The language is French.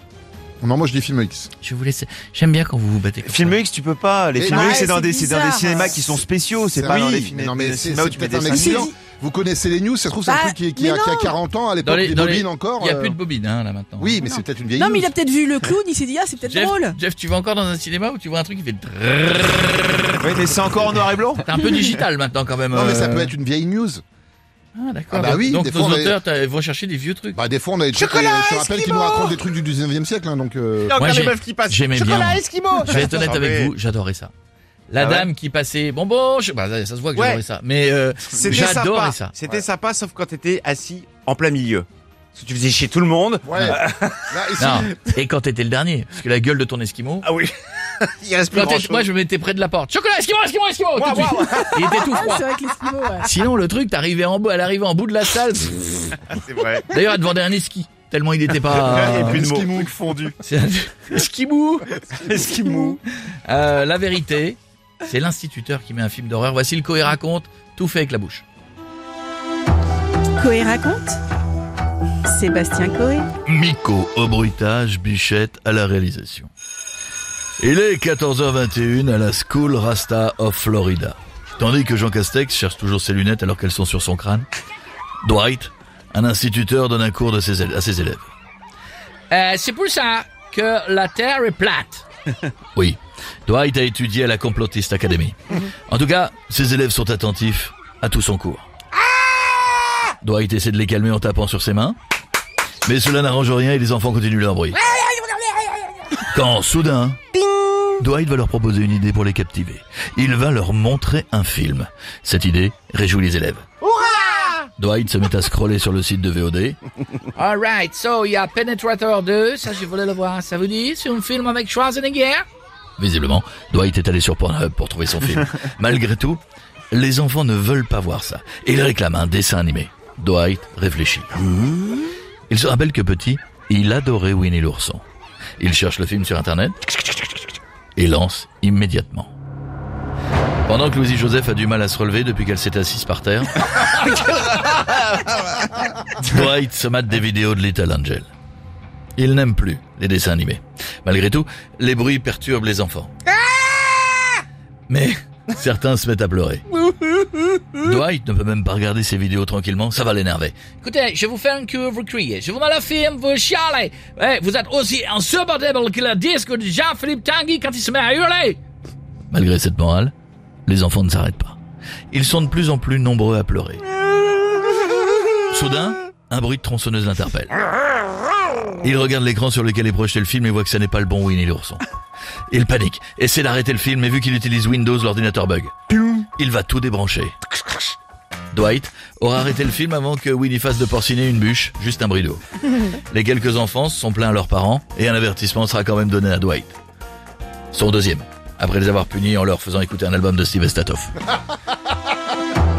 Non, moi je dis film X. Je vous laisse. J'aime bien quand vous vous battez. comme Film ça. X, tu peux pas. Les Mais films ouais, X, c'est dans c'est des, c'est dans des bizarre. cinémas qui sont spéciaux. C'est pas dans oui, les films. mais non, des mais c'est cinémas où c'est tu mets peut-être un des mec dessins. brillant. Vous connaissez les news, ça se trouve, c'est Bah, un truc qui, qui mais a, qui a non. 40 ans à Dans l'époque, les- les dans les- bobines encore. Il n'y a euh, plus de bobine hein, là maintenant. Oui, mais Non. c'est peut-être une vieille Non, mais il news. a peut-être vu le clown, il s'est dit, ah, c'est peut-être Jeff, drôle. Jeff, tu vas encore dans un cinéma où tu vois un truc qui fait. le trrrr Oui, mais c'est encore en noir et blanc. T'es un peu digital maintenant quand même. Non, mais ça euh. peut être une vieille news. Ah d'accord. Ah bah oui, donc des nos fois, on est- auteurs t'as- vont chercher des vieux trucs. Bah, des fois, on a des trucs. Chocolat, euh, je te rappelle qu'ils Eskimo nous racontent des trucs du 19 e siècle, hein, donc. Il euh, y a Moi, encore j'ai- des meufs qui passent. j'aimais Chocolat bien. Eskimo Je vais être honnête avec Mais vous, j'adorais ça. La Ah ouais dame qui passait bon je... bah, ça se voit que Ouais. j'adorais ça. Mais euh, C'était j'adorais sympa. ça. C'était sympa, sauf quand t'étais assis en plein milieu. Parce que tu faisais chier tout le monde. Ouais. Là, ici, Non. Et quand t'étais le dernier, parce que la gueule de ton esquimau. Ah oui. Il reste plus Quand grand t'étais- moi, je me mettais près de la porte. Chocolat, esquimau, esquimau, esquimau. tout de suite. Il était tout Ah, froid. c'est vrai que l'esquimau, ouais. Sinon, le truc, t'arrivais en bas, elle arrivait en bout de la salle. C'est vrai. D'ailleurs, elle te vendait un esqui. Tellement il n'était pas. Il y a plus de mots. Esquimau. fondu. C'est un- Esquimou. Esquimou. Euh, la vérité, c'est l'instituteur qui met un film d'horreur. Voici le coé raconte. Tout fait avec la bouche. Coé raconte. Sébastien Coé. Miko au bruitage, Bichette à la réalisation. Il est 14h21 à la School Rasta of Florida. Tandis que Jean Castex cherche toujours ses lunettes alors qu'elles sont sur son crâne, Dwight, un instituteur, donne un cours de ses él- à ses élèves. Euh, C'est pour ça que la Terre est plate. oui, Dwight a étudié à la Complotiste Academy. En tout cas, ses élèves sont attentifs à tout son cours. Dwight essaie de les calmer en tapant sur ses mains. Mais cela n'arrange rien et les enfants continuent leur bruit. Quand soudain, Dwight va leur proposer une idée pour les captiver. Il va leur montrer un film. Cette idée réjouit les élèves. Dwight se met à scroller sur le site de VOD. Alright, so il y a Penetrator 2, ça je voulais le voir, ça vous dit C'est un film avec Schwarzenegger Visiblement, Dwight est allé sur Pornhub pour trouver son film. Malgré tout, les enfants ne veulent pas voir ça. Ils réclament un dessin animé. Dwight réfléchit. Il se rappelle que petit, il adorait Winnie l'ourson. Il cherche le film sur internet et lance immédiatement. Pendant que Louis Joseph a du mal à se relever depuis qu'elle s'est assise par terre, Dwight se mate des vidéos de Little Angel. Il n'aime plus les dessins animés. Malgré tout, les bruits perturbent les enfants. Mais certains se mettent à pleurer. Dwight ne peut même pas regarder ses vidéos tranquillement, ça va l'énerver. Écoutez, je vous fais un cure, vous criez. Je vous mets la film, vous chialez. Ouais, vous êtes aussi insupportable que le disque de Jean-Philippe Tanguy quand il se met à hurler. Malgré cette morale, les enfants ne s'arrêtent pas. Ils sont de plus en plus nombreux à pleurer. Soudain, un bruit de tronçonneuse l'interpelle. Il regarde l'écran sur lequel est projeté le film et voit que ce n'est pas le bon Winnie l'ourson. Il panique, essaie d'arrêter le film, mais vu qu'il utilise Windows, l'ordinateur bug. Il va tout débrancher. Dwight aura arrêté le film avant que Winnie fasse de porciner une bûche, juste un bruit d'eau. Les quelques enfants se sont plaints à leurs parents et un avertissement sera quand même donné à Dwight. Son deuxième, après les avoir punis en leur faisant écouter un album de Steve Estatoff.